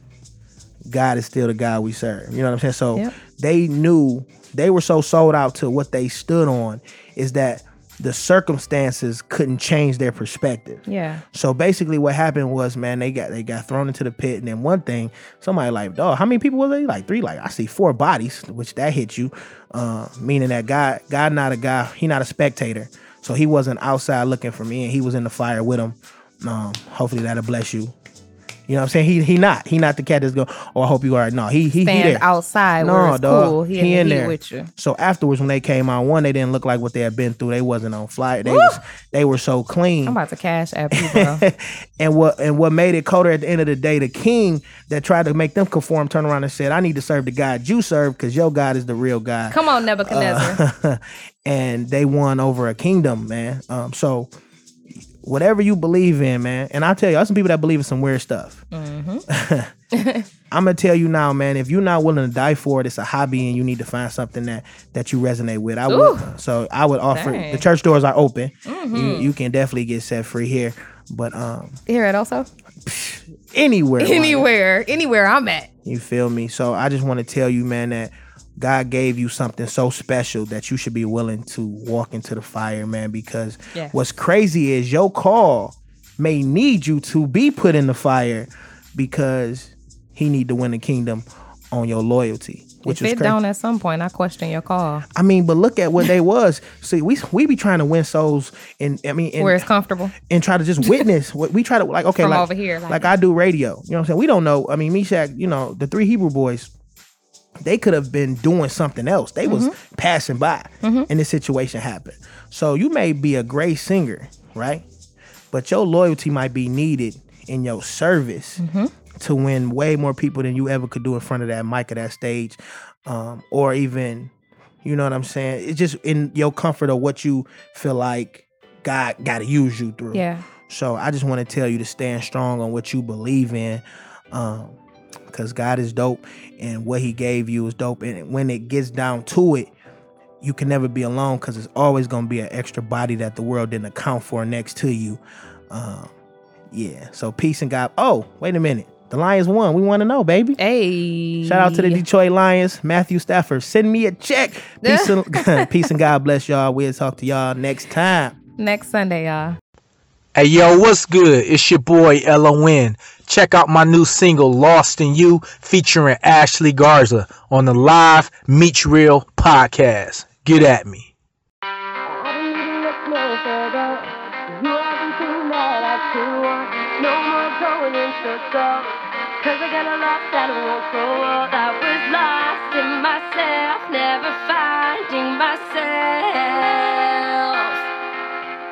God is still the God we serve. You know what I'm saying? So Yep. they knew they were so sold out to what they stood on is that the circumstances couldn't change their perspective. Yeah. So basically, what happened was, man, they got they got thrown into the pit, and then one thing, somebody like, dog, how many people were they? Like three. Like I see four bodies, which that hit you, uh, meaning that God, God not a guy, he not a spectator, so he wasn't outside looking from in. He was in the fire with him. Um, hopefully that'll bless you. You know what I'm saying? He he not he not the cat that's going. Oh, I hope you are. No, he he he Stand there. outside where it's dawg. cool. He, in, the heat with you. So afterwards, when they came out, one they didn't look like what they had been through. They wasn't on flight. They was they were so clean. I'm about to cash app you, bro. and what and what made it colder at the end of the day, the king that tried to make them conform turned around and said, "I need to serve the God you serve because your God is the real God." Come on, Uh, Nebuchadnezzar. and they won over a kingdom, man. Um, so whatever you believe in, man, and I tell you, there's some people that believe in some weird stuff. Mm-hmm. I'm gonna tell you now, man. If you're not willing to die for it, it's a hobby, and you need to find something that that you resonate with. I would, uh, so I would offer. Dang. Mm-hmm. The church doors are open. You, you can definitely get set free here, but um, Hear it also? anywhere, Wanda, Anywhere, anywhere I'm at. you feel me? So I just want to tell you, man, that God gave you something so special that you should be willing to walk into the fire, man. Because Yes. what's crazy is your call may need you to be put in the fire because He need to win the kingdom on your loyalty, which if it is crazy. don't at some point, I question your call. I mean, but look at what they was. See, we we be trying to win souls, and I mean, and, Where it's comfortable. and try to just witness what we try to like okay From like, over here, like- like, I do radio. You know what I'm saying? We don't know. I mean, Meshach, you know, the three Hebrew boys, they could have been doing something else. They was Mm-hmm. passing by and this situation happened. So you may be a great Mm-hmm. singer, right? But your loyalty might be needed in your service to win way more people than you ever could do in front of that mic or that stage, um, or even, you know what I'm saying? It's just in your comfort of what you feel like God got to use you through. Yeah. So I just want to tell you to stand strong on what you believe in, um, because God is dope, and what He gave you is dope. And when it gets down to it, you can never be alone, because it's always gonna be an extra body that the world didn't account for next to you. Um, yeah. So peace and God. Oh, wait a minute. The Lions won. We want to know, baby. Hey. Shout out to the Detroit Lions, Matthew Stafford. Send me a check. Peace and, peace and God bless y'all. We'll talk to y'all next time. next Sunday, y'all. Hey yo, what's good? It's your boy LON. Check out my new single Lost in You featuring Ashley Garza on the live Meet Real podcast. Get at me. I don't need to look no further. You are everything that I could want. No more going in circles. Cause I got a lot that won't grow old. I was lost in myself, never finding myself.